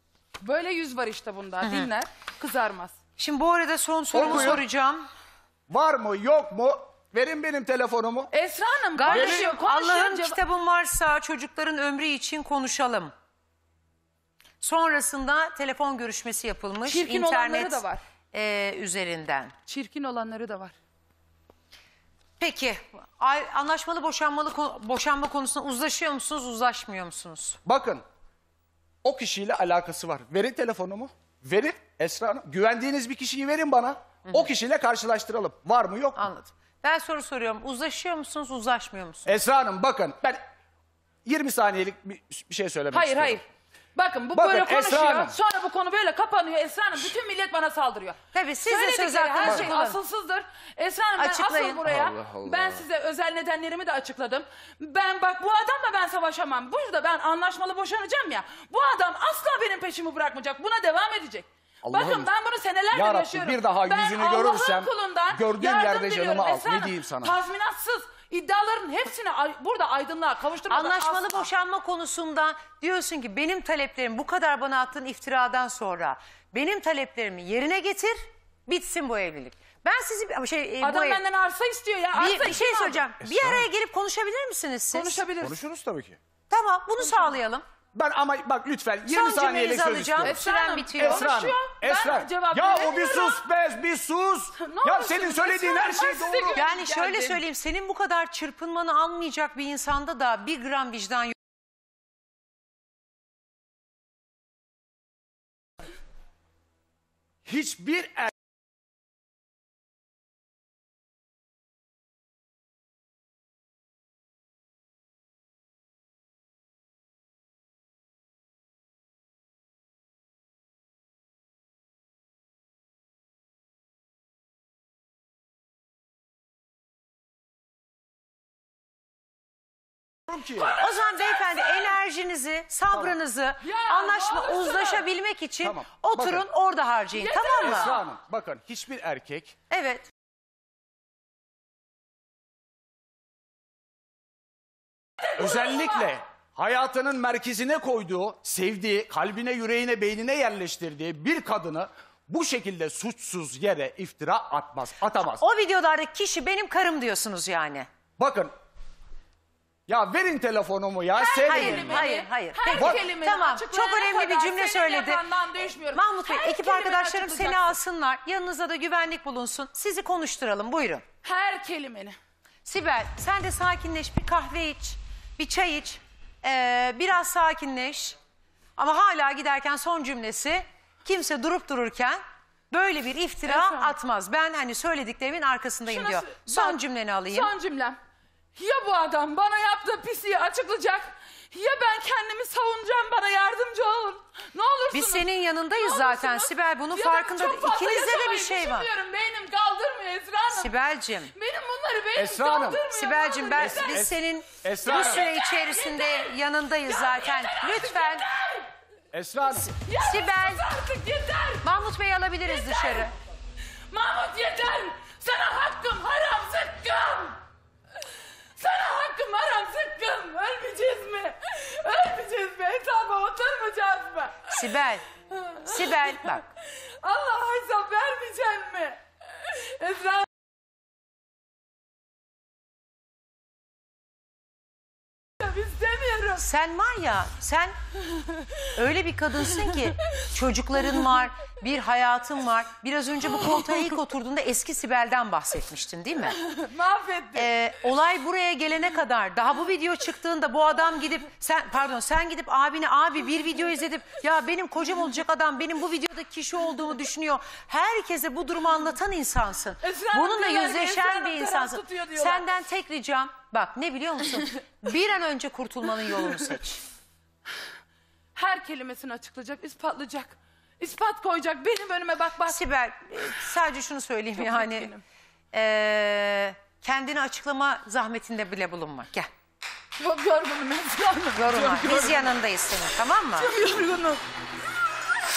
Böyle yüz var işte bunda. Dinler, kızarmaz. Şimdi bu arada son sorumu Okuyun. soracağım. Var mı yok mu? Verin benim telefonumu. Esra Hanım Kardeşim konuşuyor, konuşuyor. Allah'ın ceva- kitabın varsa çocukların ömrü için konuşalım. Sonrasında telefon görüşmesi yapılmış. Çirkin internet olanları da var. e, üzerinden. Çirkin olanları da var. Peki ay- anlaşmalı boşanmalı ko- boşanma konusunda uzlaşıyor musunuz uzlaşmıyor musunuz? Bakın. O kişiyle alakası var. Verin telefonumu. Verin Esra Hanım. Güvendiğiniz bir kişiyi verin bana. O kişiyle karşılaştıralım. Var mı yok mu? Anladım. Ben soru soruyorum. Uzlaşıyor musunuz uzlaşmıyor musunuz? Esra Hanım bakın ben 20 saniyelik bir, bir şey söylemek Hayır istiyorum. hayır. Bakın bu Bakın, böyle Esra konuşuyor. Hanım. Sonra bu konu böyle kapanıyor. Esra Hanım bütün millet bana saldırıyor. Tabii, siz de Söyledikleri söz hakkınızı her şey kullanın. asılsızdır. Esra Hanım ben Açıklayın. asıl buraya Allah Allah. ben size özel nedenlerimi de açıkladım. Ben bak bu adamla ben savaşamam. Burada ben anlaşmalı boşanacağım ya. Bu adam asla benim peşimi bırakmayacak. Buna devam edecek. Allah'ım. Bakın ben bunu senelerdir Ya Rabbi, yaşıyorum. bir daha ben yüzünü Allah'ın görürsem, kulundan gördüğüm yardım yerde canımı al. Esra Ne Hanım, diyeyim sana? Tazminatsız iddiaların hepsini ay- burada aydınlığa kavuşturmadan Anlaşmalı asla. boşanma konusunda diyorsun ki benim taleplerim bu kadar bana attığın iftiradan sonra benim taleplerimi yerine getir bitsin bu evlilik. Ben sizi bir- şey e, bu Adam ev- benden arsa istiyor ya. Arsa bir, bir şey kim aldı? söyleyeceğim. Bir araya gelip konuşabilir misiniz siz? Konuşabiliriz. Konuşuruz tabii ki. Tamam bunu sağlayalım. Ben ama bak lütfen 20 Son saniyelik cümlenizi söz alacağım. istiyorum. Esra Süren Hanım, bitiyor. Esra Hanım. Konuşuyor. Ben Esra. cevap ya o bir veremiyorum. sus be bir sus. Ne ya olursunuz senin söylediğin Esra her Hanım, şey size doğru. Yani şöyle Geldim. söyleyeyim senin bu kadar çırpınmanı almayacak bir insanda da bir gram vicdan yok. Hiçbir er... ki. O zaman beyefendi enerjinizi, sabrınızı, Ya, anlaşma, ne uzlaşabilmek için Tamam, oturun bakın. orada harcayın. Tamam mı? Esra Hanım bakın hiçbir erkek Evet. özellikle hayatının merkezine koyduğu, sevdiği, kalbine, yüreğine, beynine yerleştirdiği bir kadını bu şekilde suçsuz yere iftira atmaz, atamaz. O videodaki kişi benim karım diyorsunuz yani. Bakın. Ya verin telefonumu ya. Hayır, Seyredin. hayır, hayır. Her Peki, kelimeni tamam, çok önemli bir kadar cümle senin söyledi. yakandan düşmüyorum. Mahmut Bey, Her ekip arkadaşlarım seni açıklayacaksın. alsınlar. Yanınızda da güvenlik bulunsun. Sizi konuşturalım. Buyurun. Her kelimeni. Sibel, sen de sakinleş. Bir kahve iç, bir çay iç. Ee, biraz sakinleş. Ama hala giderken son cümlesi kimse durup dururken böyle bir iftira Efendim? atmaz. Ben hani söylediklerimin arkasındayım Şuna diyor. sö- Son bak, cümleni alayım. Son cümlem. Ya bu adam bana yaptığı pisliği açıklayacak ya ben kendimi savunacağım bana yardımcı olun. Ne olursunuz. Biz senin yanındayız Ne zaten olursunuz. Sibel. Bunun Ya farkında. çok fazla İkinizde de bir yaşamayı şey var. düşünmüyorum. Beynim kaldırmıyor Esra Hanım. Sibel'cim. Benim bunları beynim Esra Hanım. kaldırmıyor. Sibel'cim ben, yeter. biz senin Esra bu Hanım. süre içerisinde yanındayız zaten. Lütfen Esra Hanım. Ya Sibel. sus artık yeter. Mahmut Bey'i alabiliriz dışarı. Mahmut yeter. Sana hakkım haram zıkkım. Sana hakkım haram zıkkım. Ölmeyeceğiz mi? Hesaba oturmayacağız mı? Sibel. Sibel bak. Allah'a hesap vermeyecek mi? Esra istemiyorum. Sen var ya sen öyle bir kadınsın ki çocukların var, bir hayatın var. Biraz önce bu koltuğa ilk oturduğunda eski Sibel'den bahsetmiştin değil mi? Mahvettin. Ee, olay buraya gelene kadar daha bu video çıktığında bu adam gidip sen pardon sen gidip abine abi bir video izledim ya benim kocam olacak adam benim bu videodaki kişi olduğumu düşünüyor. Herkese bu durumu anlatan insansın. Esra Hanım Bununla diyorlar ki Esra yüzleşen Hanım bir taraf insansın. tutuyor diyorlar. Senden tek ricam bak ne biliyor musun? Bir an önce kurtulmanın yolunu seç. Her kelimesini açıklayacak, ispatlayacak. İspat koyacak. Benim önüme bak bak. Sibel e, sadece şunu söyleyeyim yani. üzgünüm. e, kendini açıklama zahmetinde bile bulunma. Gel. Çok yorgunum Hanım. Yorulma. Çok Biz yanındayız senin tamam mı? yorgunum.